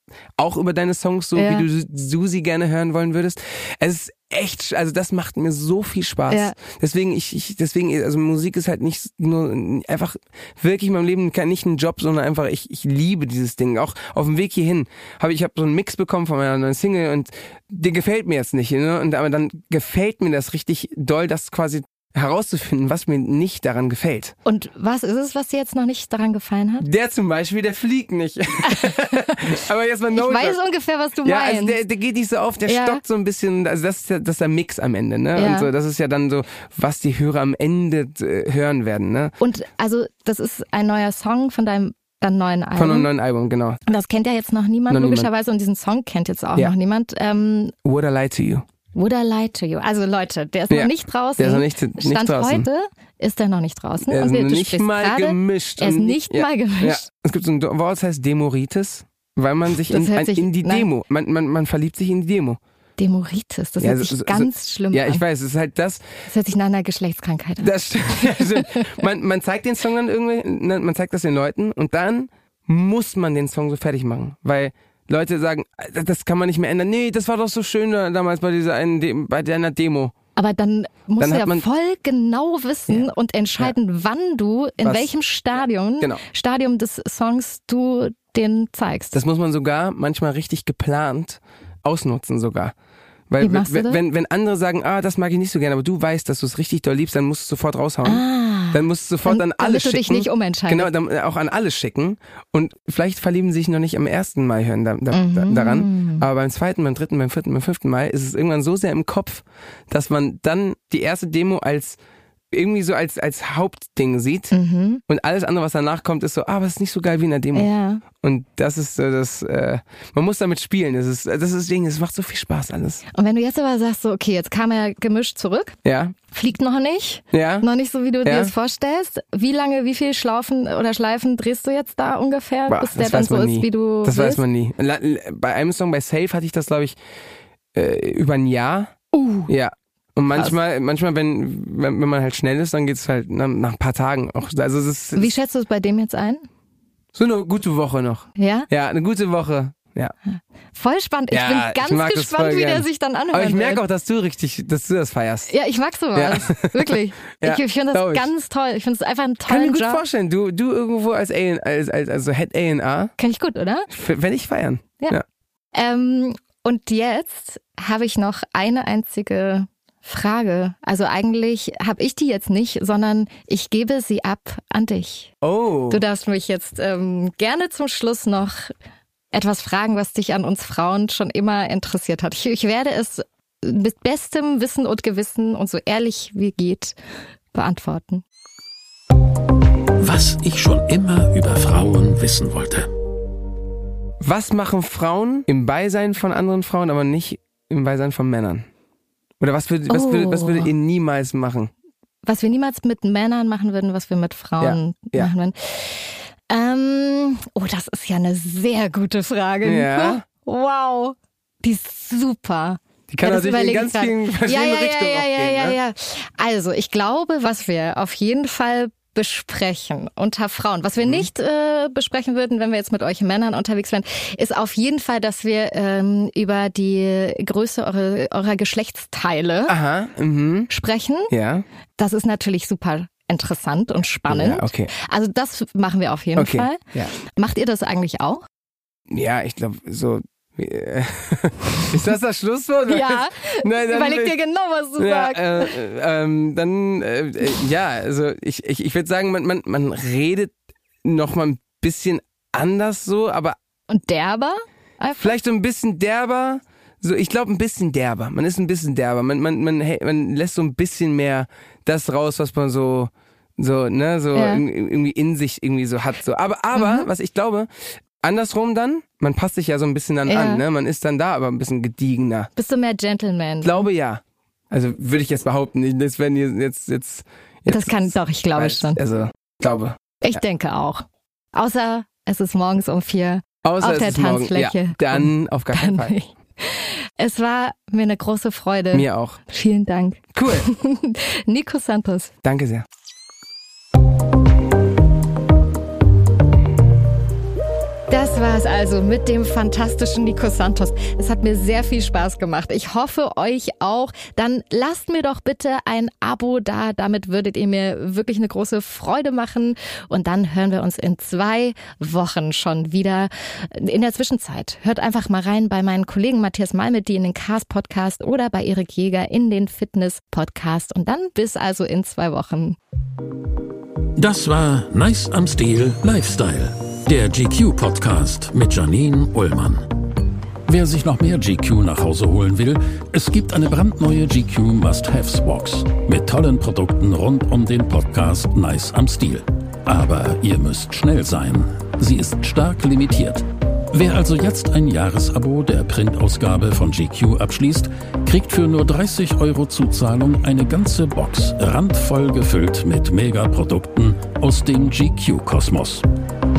auch über deine Songs, so Ja. wie du Su- Susi gerne hören wollen würdest. Es ist echt, sch- also das macht mir so viel Spaß. Ja. Deswegen, ich, ich, deswegen, also Musik ist halt nicht nur einfach wirklich in meinem Leben kein- nicht ein Job, sondern einfach, ich, ich liebe dieses Ding. Auch auf dem Weg hierhin habe ich habe so einen Mix bekommen von meiner neuen Single und der gefällt mir jetzt nicht. Ne? Und aber dann gefällt mir das richtig doll, das quasi herauszufinden, was mir nicht daran gefällt. Und was ist es, was dir jetzt noch nicht daran gefallen hat? Der zum Beispiel, der fliegt nicht. aber jetzt mal no ich weiß joke. ungefähr, was du Ja, meinst. also der, der geht nicht so auf, der Ja. stockt so ein bisschen, also das ist, ja, das ist der Mix am Ende, ne? Ja. Und so, das ist ja dann so, was die Hörer am Ende äh, hören werden, ne? und also das ist ein neuer Song von deinem dann neuen Album. Von einem neuen Album, genau. Und das kennt ja jetzt noch niemand, Noch niemand. logischerweise. Und diesen Song kennt jetzt auch Ja. noch niemand. Ähm, Would I lie to you? Would I lie to you? Also Leute, der ist Ja. noch nicht draußen. Der ist noch nicht- nicht Stand draußen. heute ist er noch nicht draußen. Er Und ist wir- du nicht sprichst mal gerade, gemischt. Er ist Und- nicht ja, mal gemischt. Ja. Es gibt so ein Wort, das heißt Demoritis, weil man sich Das in, hört ein, sich- in die nein. Demo, man, man, man verliebt sich in die Demo. Demoritis, das hört so- sich so- ganz schlimm Ja, ich an. weiß, es ist halt das, Das hört sich nach einer Geschlechtskrankheit an. Das stimmt. Ja, stimmt. Man, man zeigt den Song dann irgendwie, ne, man zeigt das den Leuten und dann muss man den Song so fertig machen, weil Leute sagen, "Das- das kann man nicht mehr ändern. Nee, das war doch so schön da- damals bei dieser einen, Dem- bei deiner Demo. Aber dann musst Dann du hat ja man- voll genau wissen und entscheiden, wann du, in Was- welchem Stadium, Genau. Stadium des Songs du den zeigst. Das muss man sogar manchmal richtig geplant ausnutzen sogar. Wie Weil machst du wenn, das? wenn, wenn andere sagen, ah, das mag ich nicht so gerne, aber du weißt, dass du es richtig doll liebst, dann musst du es sofort raushauen. Dann musst du sofort Ah. Dann- an alle damit du schicken. dich nicht umentscheidest. Genau, dann auch an alle schicken. Und vielleicht verlieben sie sich noch nicht am ersten Mal hören da, da, da, Mhm. daran. Aber beim zweiten, beim dritten, beim vierten, beim fünften Mal ist es irgendwann so sehr im Kopf, dass man dann die erste Demo als irgendwie so als, als Hauptding sieht. Und alles andere, was danach kommt, ist so, ah, aber es ist nicht so geil wie in der Demo. Mhm. ja. Und das ist so das, äh, man muss damit spielen. Das ist, das ist deswegen, es macht so viel Spaß alles. Und wenn du jetzt aber sagst, so, okay, jetzt kam er gemischt zurück, Ja, fliegt noch nicht, ja. noch nicht so, wie du dir Ja. das vorstellst. Wie lange, wie viel Schlaufen oder Schleifen drehst du jetzt da ungefähr, Boah, bis der das dann weiß so man ist, nie. wie du Das weiß willst? man nie. La- l- Bei einem Song bei Safe hatte ich das, glaube ich, äh, über ein Jahr. Uh. Ja. Und manchmal, manchmal, wenn, wenn, wenn man halt schnell ist, dann geht's halt na, nach ein paar Tagen auch. Also es ist Wie schätzt du es bei dem jetzt ein? so eine gute Woche noch. Ja? Ja, eine gute Woche. Ja. Voll spannend. Ich Ja, ich bin ganz mag das gespannt, voll wie der gern. sich dann anhört. Aber ich merke wird. auch, dass du richtig, dass du das feierst. Ja, ich mag sowas. Wirklich. Ja, ich ich finde das glaub ich. ganz toll. Ich finde es einfach einen Kann mir tollen gut Job. vorstellen. Du, du irgendwo als, A, als, als also Head A&R, Kann ich gut, oder? wenn ich feiern. Ja. Ähm, und jetzt habe ich noch eine einzige Frage. Also eigentlich habe ich die jetzt nicht, sondern ich gebe sie ab an dich. Oh. Du darfst mich jetzt ähm, gerne zum Schluss noch etwas fragen, was dich an uns Frauen schon immer interessiert hat. Ich, ich werde es mit bestem Wissen und Gewissen und so ehrlich wie geht beantworten. Was ich schon immer über Frauen wissen wollte. Was machen Frauen im Beisein von anderen Frauen, aber nicht im Beisein von Männern? Oder was, würd, was, Oh. würd, was würdet ihr niemals machen? was wir niemals mit Männern machen würden, was wir mit Frauen Ja, ja. machen würden. Ähm, oh, das ist ja eine sehr gute Frage. Nico. Ja. Wow. Die ist super. Die kann ja, das natürlich in überlege ganz ich gerade. vielen ja, verschiedenen ja, ja, Richtungen ja, auch gehen. ja, ne? ja, ja. Also, ich glaube, was wir auf jeden Fall besprechen unter Frauen, was wir Mhm. nicht äh, besprechen würden, wenn wir jetzt mit euch Männern unterwegs wären, ist auf jeden Fall, dass wir ähm, über die Größe eure, eurer Geschlechtsteile Aha, mhm. sprechen. Ja. Das ist natürlich super interessant und spannend. Ja, okay. Also das machen wir auf jeden Okay, Fall. ja. Macht ihr das eigentlich auch? Ja, ich glaube, so. äh, Ist das das Schlusswort? Ja. Nein, dann- Überleg dir genau, was du äh. Ja, sagst. äh, äh, ähm, dann, äh, äh, ja, also ich, ich, ich würde sagen, man, man, man redet noch mal ein bisschen anders so, aber Und derber? Einfach? vielleicht so ein bisschen derber, so, ich glaube, ein bisschen derber. Man ist ein bisschen derber. Man, man, man, hä- man lässt so ein bisschen mehr das raus, was man so, so, ne, so Ja. Mhm. in- irgendwie in sich irgendwie so hat. So. Aber, aber, was ich glaube, andersrum dann, man passt sich ja so ein bisschen dann Ja. an, ne? Man ist dann da, aber ein bisschen gediegener. Bist du mehr Gentleman? Ich glaube ja. Also würde ich jetzt behaupten, das werden hier jetzt, jetzt, jetzt. das kann doch, ich glaube schon. Also, ich glaube. Ich Ja. denke auch. Außer es ist morgens um vier. Außer Auf es der ist morgen. Ja, Tanzfläche. dann auf gar keinen Dann Fall. nicht. Es war mir eine große Freude. Mir auch. Vielen Dank. Cool. Nico Santos. Danke sehr. Das war es also mit dem fantastischen Nico Santos. Es hat mir sehr viel Spaß gemacht. Ich hoffe euch auch. Dann lasst mir doch bitte ein Abo da. Damit würdet ihr mir wirklich eine große Freude machen. Und dann hören wir uns in zwei Wochen schon wieder. In der Zwischenzeit hört einfach mal rein bei meinen Kollegen Matthias Malmet, die in den Cars Podcast oder bei Erik Jäger in den Fitness Podcast. Und dann bis also in zwei Wochen. Das war Nice am Stil Lifestyle, der GQ-Podcast mit Janine Ullmann. Wer sich noch mehr GQ nach Hause holen will, es gibt eine brandneue GQ Must-Haves-Box mit tollen Produkten rund um den Podcast Nice am Stil. Aber ihr müsst schnell sein. Sie ist stark limitiert. Wer also jetzt ein Jahresabo der Printausgabe von GQ abschließt, kriegt für nur 30 Euro Zuzahlung eine ganze Box randvoll gefüllt mit Megaprodukten aus dem GQ-Kosmos.